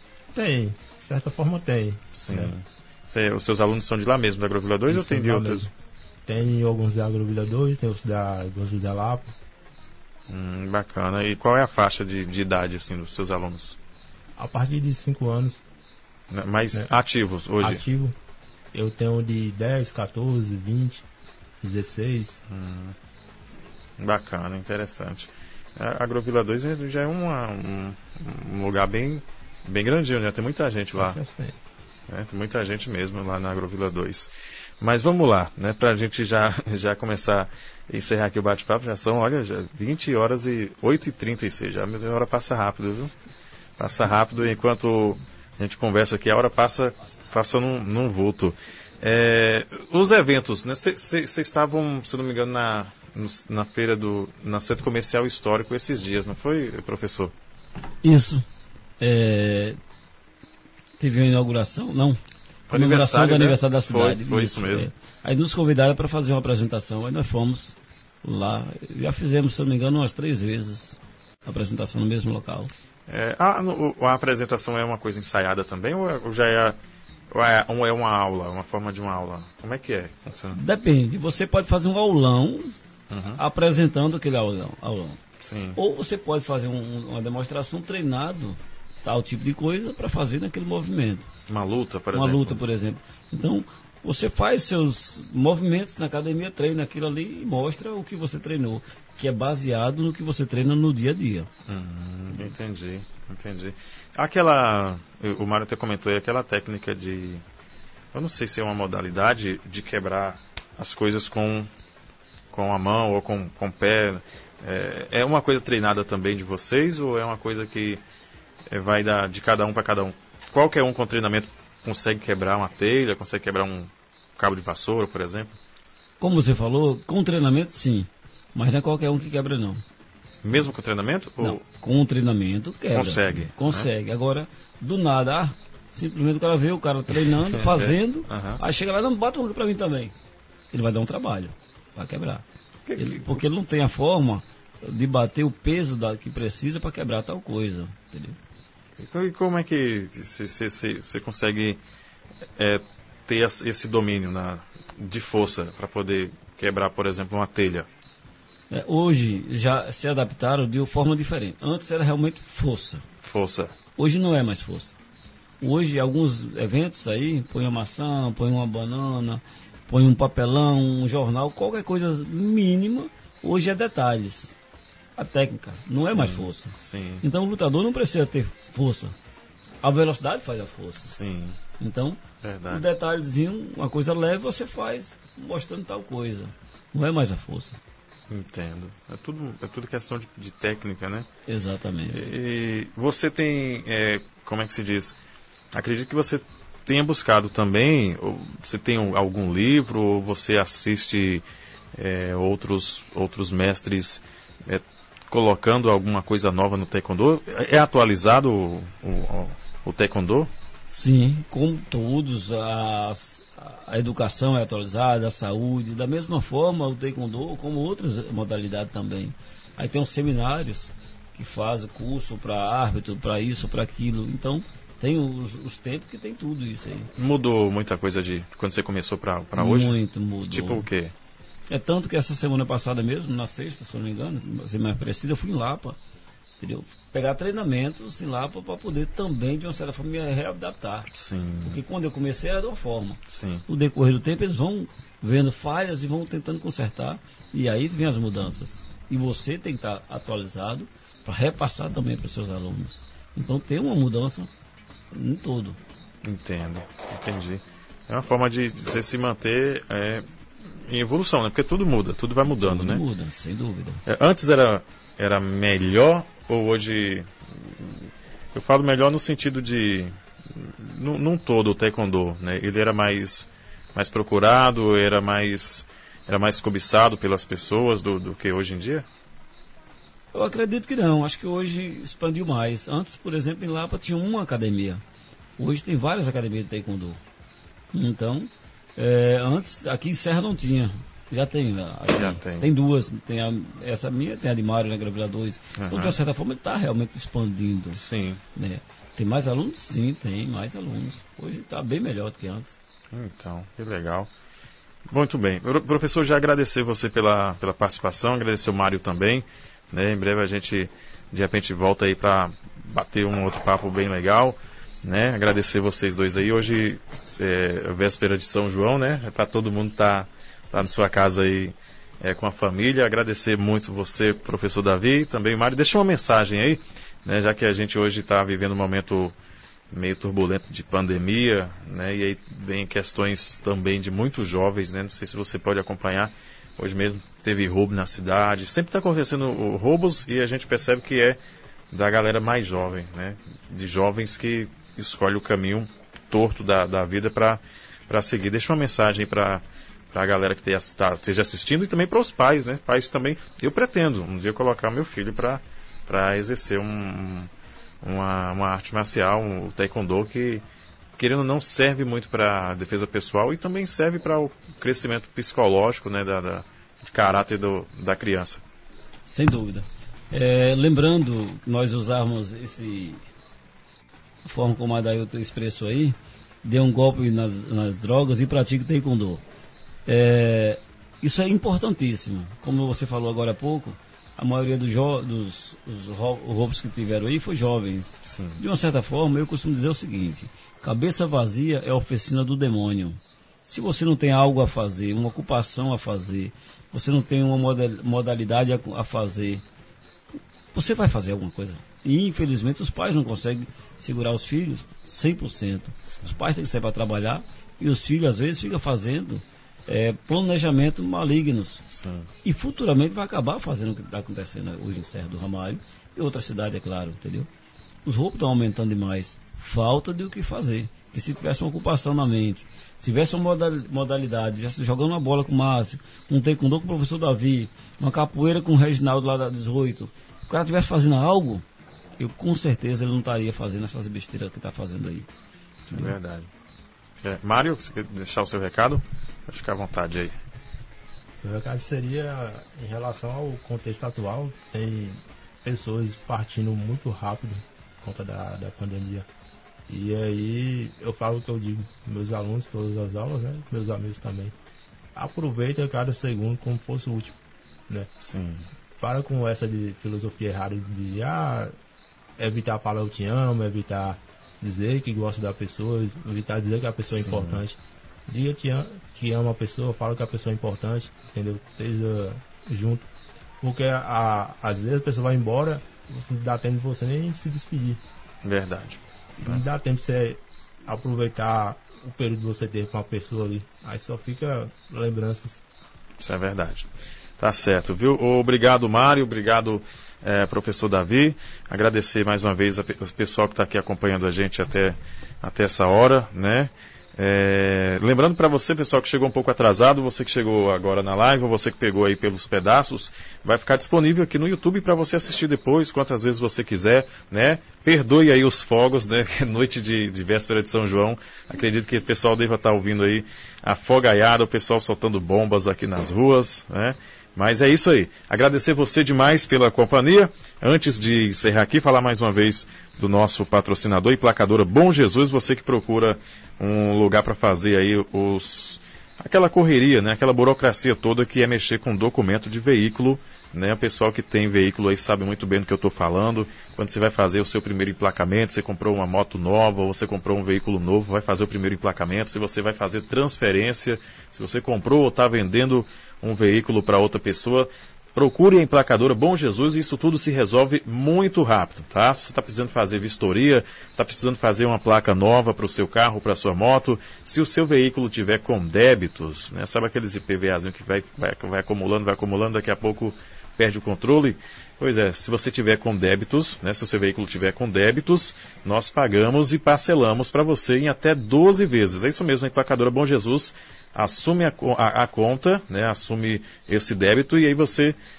Tem. De certa forma tem. Sim. né? Você- os seus alunos são de lá mesmo, da Agrovila 2 ou Isso, tem de outros? mesmo. Tem alguns da Agrovila 2, tem os da, alguns da Lapa. Hum, bacana. E qual é a faixa de, de idade assim dos seus alunos? A partir de 5 anos, Né, Mais É. ativos hoje? ativo, eu tenho de 10, 14, 20, 16. Hum, bacana, interessante. A Agrovila 2 é- já é uma- um, um lugar bem, bem grandinho, né? Tem muita gente lá. Né? Tem muita gente mesmo lá na Agrovila 2. Mas vamos lá, né? Pra gente já, já começar a encerrar aqui o bate-papo, já são, olha, já 20 horas e 8 e 36 já, mas a hora passa rápido, viu? Passa rápido enquanto a gente conversa aqui, a hora passa, passa num, num vulto. É, os eventos, né? Vocês estavam, se não me engano, na, na feira do, na Centro Comercial Histórico esses dias, não foi, professor? Isso. É, teve uma inauguração? Não. Comemoração do né? aniversário da Foi, cidade. foi isso mesmo. é. Aí nos convidaram para fazer uma apresentação. Aí nós fomos lá. Já fizemos, se não me engano, umas três vezes a apresentação no mesmo local. É, a, no- a apresentação é uma coisa ensaiada também ou, é- ou já é, ou é, ou é uma aula, uma forma de uma aula? Como é que é? Depende. Você pode fazer um aulão Uhum. apresentando aquele aulão. aulão. Sim. Ou você pode fazer um- uma demonstração treinado tal tipo de coisa para fazer naquele movimento. Uma luta, por uma exemplo. luta, por exemplo. Então, você faz seus movimentos na academia, treina aquilo ali e mostra o que você treinou, que é baseado no que você treina no dia a dia. Hum, entendi, entendi. Aquela, o Mário até comentou aí, aquela técnica de, eu não sei se é uma modalidade de quebrar as coisas com, com a mão ou com, com o pé. É, é uma coisa treinada também de vocês ou é uma coisa que é, vai dar de cada um para cada um? Qualquer um com treinamento consegue quebrar uma telha, consegue quebrar um cabo de vassoura, por exemplo? Como você falou, com treinamento sim, mas não é qualquer um que quebra não. Mesmo com treinamento? Ou- Não, com treinamento quebra. Consegue, sim. né? Consegue. Agora, do nada, ah, simplesmente o cara vê o cara treinando, fazendo, Aham. aí chega lá, não, bota um pra mim também. Ele vai dar um trabalho, vai quebrar. Que- Ele- porque ele não tem a forma de bater o peso da, que precisa para quebrar tal coisa. Entendeu? E como é que você consegue é, ter esse domínio na, de força para poder quebrar, por exemplo, uma telha? É, hoje já se adaptaram de uma forma diferente. Antes era realmente força. Força. Hoje não é mais força. Hoje, alguns eventos aí, põe uma maçã, põe uma banana, põe um papelão, um jornal, qualquer coisa mínima, hoje é detalhes. A técnica, não sim, é mais força. Sim. Então o lutador não precisa ter força. A velocidade faz a força. Sim. Então, Verdade. um detalhezinho, uma coisa leve, você faz mostrando tal coisa. Não é mais a força. Entendo. É tudo, é tudo questão de, de técnica, né? Exatamente. E você tem, é, como é que se diz? Acredito que você tenha buscado também, você tem algum livro, ou você assiste é, outros, outros mestres é, colocando alguma coisa nova no Taekwondo? É atualizado o, o, o Taekwondo? Sim, como todos, as, a educação é atualizada, a saúde, da mesma forma o taekwondo, como outras modalidades também. Aí tem os seminários que fazem curso para árbitro, para isso, para aquilo. Então, tem os, os, tempos que tem tudo isso aí. Mudou muita coisa de quando você começou para hoje? Muito mudou. Tipo o quê? É tanto que essa semana passada mesmo, na sexta, se eu não me engano, ser mais preciso, eu fui em Lapa entendeu? Pegar treinamentos assim, lá para poder também, de uma certa forma, me readaptar. Sim. Porque quando eu comecei era de uma forma. Sim. No decorrer do tempo, eles vão vendo falhas e vão tentando consertar. E aí vem as mudanças. E você tem que estar atualizado para repassar também para os seus alunos. Então tem uma mudança em todo. Entendo, entendi. É uma forma de você se manter é, em evolução, né? Porque tudo muda, tudo vai mudando, tudo né? Muda, sem dúvida. É, antes era, era melhor ou hoje. Eu falo melhor no sentido de. Num, todo o taekwondo, né? Ele era mais, mais procurado, era mais, era mais cobiçado pelas pessoas do, do que hoje em dia? Eu acredito que não. Acho que hoje expandiu mais. Antes, por exemplo, em Lapa tinha uma academia. Hoje tem várias academias de taekwondo. Então, é, antes aqui em Serra não tinha. Já tem. Já tem. Tem duas. Tem a, essa minha, tem a de Mário, na Gravila 2. Uhum. Então, de uma certa forma, ele está realmente expandindo. Sim. Né? Tem mais alunos? Sim, tem mais alunos. Hoje está bem melhor do que antes. Então, que legal. Muito bem. Professor, já agradecer você pela, pela participação, agradecer o Mário também. Né? Em breve a gente, de repente, volta aí para bater um outro papo bem legal. Né? Agradecer vocês dois aí. Hoje é véspera de São João, né? Para todo mundo estar. Tá está na sua casa aí é, com a família. Agradecer muito você, professor Davi, também Mário. Deixa uma mensagem aí, né, já que a gente hoje está vivendo um momento meio turbulento de pandemia, né, e aí vem questões também de muitos jovens, né, não sei se você pode acompanhar. Hoje mesmo teve roubo na cidade, sempre está acontecendo roubos e a gente percebe que é da galera mais jovem, né, de jovens que escolhe o caminho torto da, da vida para seguir. Deixa uma mensagem para para a galera que está, esteja assistindo e também para os pais, né? Pais também. Eu pretendo um dia colocar meu filho para exercer um, uma, uma arte marcial, um taekwondo que querendo não serve muito para defesa pessoal e também serve para o crescimento psicológico, né, da, da de caráter do, da criança. Sem dúvida. É, lembrando, nós usarmos esse forma como a Dailton expressou aí, dê um golpe nas, nas drogas e pratique taekwondo. É, isso é importantíssimo. Como você falou agora há pouco, a maioria dos, dos roubos que tiveram aí foi jovens. Sim. De uma certa forma, eu costumo dizer o seguinte: cabeça vazia é a oficina do demônio. Se você não tem algo a fazer, uma ocupação a fazer, você não tem uma modalidade a, fazer, você vai fazer alguma coisa. E infelizmente os pais não conseguem segurar os filhos 100%. Sim. Os pais têm que sair para trabalhar e os filhos às vezes ficam fazendo é, planejamento malignos. Sim. E futuramente vai acabar fazendo o que está acontecendo hoje em Serra do Ramalho e outra cidade, é claro, entendeu? Os roubos estão aumentando demais. Falta de o que fazer. Que se tivesse uma ocupação na mente, se tivesse uma modalidade, já jogando uma bola com o Márcio, um taekwondo com o professor Davi, uma capoeira com o Reginaldo lá da 18, o cara estivesse fazendo algo, eu com certeza ele não estaria fazendo essas besteiras que está fazendo aí. É verdade. É, Mário, você quer deixar o seu recado? Pode ficar à vontade aí. O recado seria em relação ao contexto atual, tem pessoas partindo muito rápido por conta da, da pandemia. E aí eu falo o que eu digo meus alunos, todas as aulas, né? Meus amigos também. Aproveita cada segundo como fosse o último. Né? Sim. Para com essa de filosofia errada de ah, evitar a palavra eu te amo, evitar dizer que gosta da pessoa, evitar dizer que a pessoa é Sim. importante. Diga que, am- que ama a pessoa, fala que a pessoa é importante, entendeu? Esteja junto. Porque a, às vezes a pessoa vai embora, não dá tempo de você nem se despedir. Verdade. Não dá tempo de você aproveitar o período que você teve com a pessoa ali. Aí só fica lembranças. Isso é verdade. Tá certo, viu? Obrigado, Mário. Obrigado, eh, professor Davi. Agradecer mais uma vez o pessoal que está aqui acompanhando a gente até, até essa hora, né? Eh, lembrando para você, pessoal, que chegou um pouco atrasado, você que chegou agora na live, ou você que pegou aí pelos pedaços, vai ficar disponível aqui no YouTube para você assistir depois, quantas vezes você quiser, né? Perdoe aí os fogos, né? É Noite de, de véspera de São João. Acredito que o pessoal deva estar ouvindo aí a fogaiada, o pessoal soltando bombas aqui nas ruas, né? Mas é isso aí. Agradecer você demais pela companhia. Antes de encerrar aqui, falar mais uma vez do nosso patrocinador e placadora Bom Jesus, você que procura um lugar para fazer aí os aquela correria, né, aquela burocracia toda que é mexer com documento de veículo, né? O pessoal que tem veículo aí sabe muito bem do que eu estou falando. Quando você vai fazer o seu primeiro emplacamento, você comprou uma moto nova ou você comprou um veículo novo, vai fazer o primeiro emplacamento, se você vai fazer transferência, se você comprou ou está vendendo um veículo para outra pessoa, procure a emplacadora Bom Jesus e isso tudo se resolve muito rápido, tá? Se você está precisando fazer vistoria, está precisando fazer uma placa nova para o seu carro, para a sua moto, se o seu veículo tiver com débitos, né? Sabe aqueles IPVAzinho que vai, vai, vai acumulando, vai acumulando, daqui a pouco perde o controle? Pois é, se você tiver com débitos, né, se o seu veículo tiver com débitos, nós pagamos e parcelamos para você em até 12 vezes. É isso mesmo, a emplacadora Bom Jesus assume a, a- a conta, né, assume esse débito e aí você